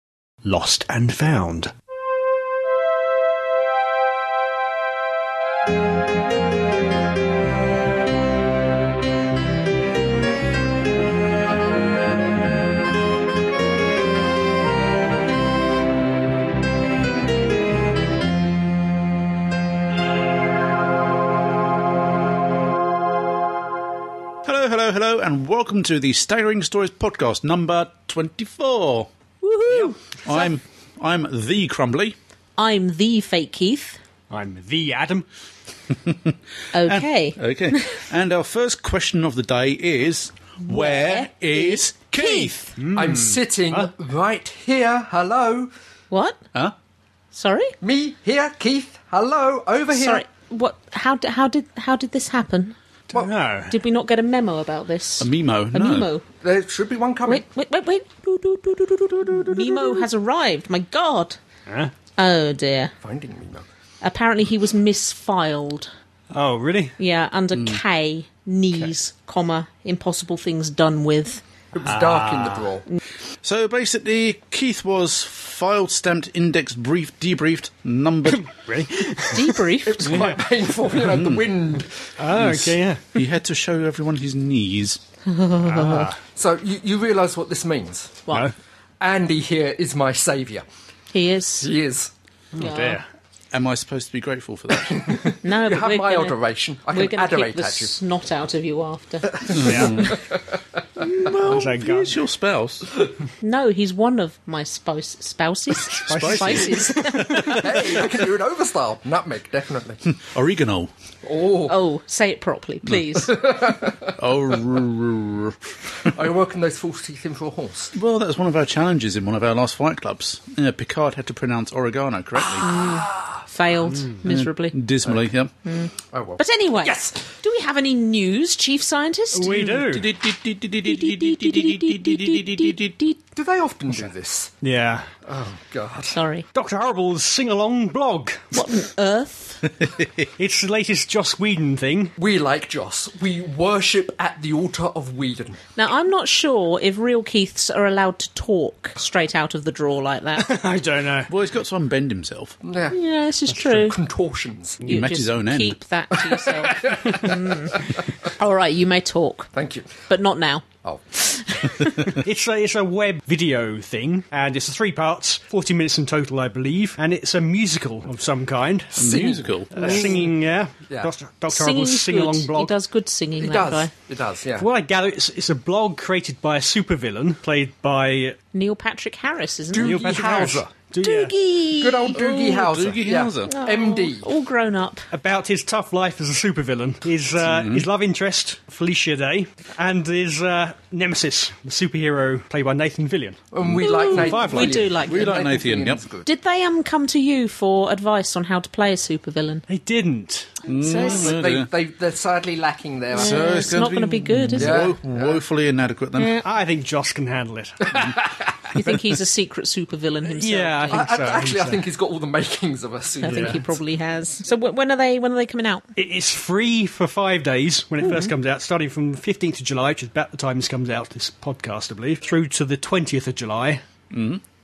Lost and Found. Hello, hello, hello, and welcome to the Staggering Stories podcast number 24. Woohoo! I'm I'm the Crumbly. I'm the fake Keith. I'm the Adam. Okay. Okay. and our first question of the day is Where Where is Keith? I'm sitting right here. Hello. What? Huh? Sorry? Me here, Keith. Hello. Over here. Sorry. What how did how did how did this happen? No. Did we not get a memo about this? A memo. A no. memo. There should be one coming. Wait, wait, wait, wait. Do, do, do, do, do, do, do, do, do, do. Memo has arrived. My god. Huh? Oh dear. Finding me now. Apparently he was misfiled. Oh, really? Yeah, under Hmm. K knees, comma, impossible things done with. It was dark in the brawl. So basically, Keith was filed, stamped, indexed, briefed, debriefed, numbered. Really? Debriefed. It was quite painful. You know, the wind. Oh, okay, yeah. he had to show everyone his knees. So you, you realise what this means? What? No. Andy here is my saviour. He is. He is. Yeah. Dear. Am I supposed to be grateful for that? No, You but have we're my gonna, adoration. I We're can going to kick adorate the at you. snot out of you after. Oh, Yeah. well, He's your spouse. No, he's one of my spouse, spouses. Spices. Spices. hey, I can do an overstyle. Nutmeg, definitely. Oregano. Oh, oh, say it properly, please. Oh, r- r- I working those false teeth in for a horse. Well, that was one of our challenges in one of our last fight clubs. Yeah, Picard had to pronounce oregano Ah. correctly. Failed miserably. Dismally, yeah. Oh well. But anyway, Yes! Do we have any news, Chief Scientist? We do. do they often do this? Yeah. Oh God. Sorry. Dr. Horrible's sing along blog. What on earth? It's the latest Joss Whedon thing. We like Joss. We worship at the altar of Whedon. Now, I'm not sure if real Keiths are allowed to talk straight out of the drawer like that. I don't know. Well, he's got to unbend himself. Yeah. yeah, this is true. Contortions. He met just his own end. Keep that to yourself. Mm. All right, you may talk, Thank you. but not now. Oh. It's a, it's a web video thing, and it's three parts, 40 minutes in total, I believe, and it's a musical of some kind. Musical. Uh, A singing, yeah. Yeah. Dr. Dr. Horrible's Singing's sing along good. He blog. does good singing, It that does. guy. It does, yeah. Well, I gather it's, it's a blog created by a supervillain, played by Neil Patrick Harris, isn't Do he? Neil Doogie Patrick Harris. Howser. Do ya? Doogie! Good old Doogie Howser. Doogie yeah. Howser. MD. All grown up. about his tough life as a supervillain, his uh, Mm-hmm. his love interest Felicia Day, and his uh, nemesis, the superhero played by Nathan Fillion. And we like Nathan. Five We Like do you. like We them. like Nathan, yep. Fillion's good. Did they um come to you for advice on how to play a supervillain? They didn't. So it's, Mm. They, they, they're sadly lacking Yeah, there. it's it's going not to be going to be good, is Yeah. it? Wo- woefully inadequate then. Yeah. I think Joss can handle it. You think he's a secret supervillain himself? yeah, I do you? think I, I, so. actually, I so. think he's got all the makings of a I super. think he probably has. So wh- when are they? When are they coming out? It- it's free for five days Mm-hmm. when it first comes out, starting from the fifteenth of July, which is about the time this comes out, this podcast, I believe, through to the twentieth of July. Mm-hmm.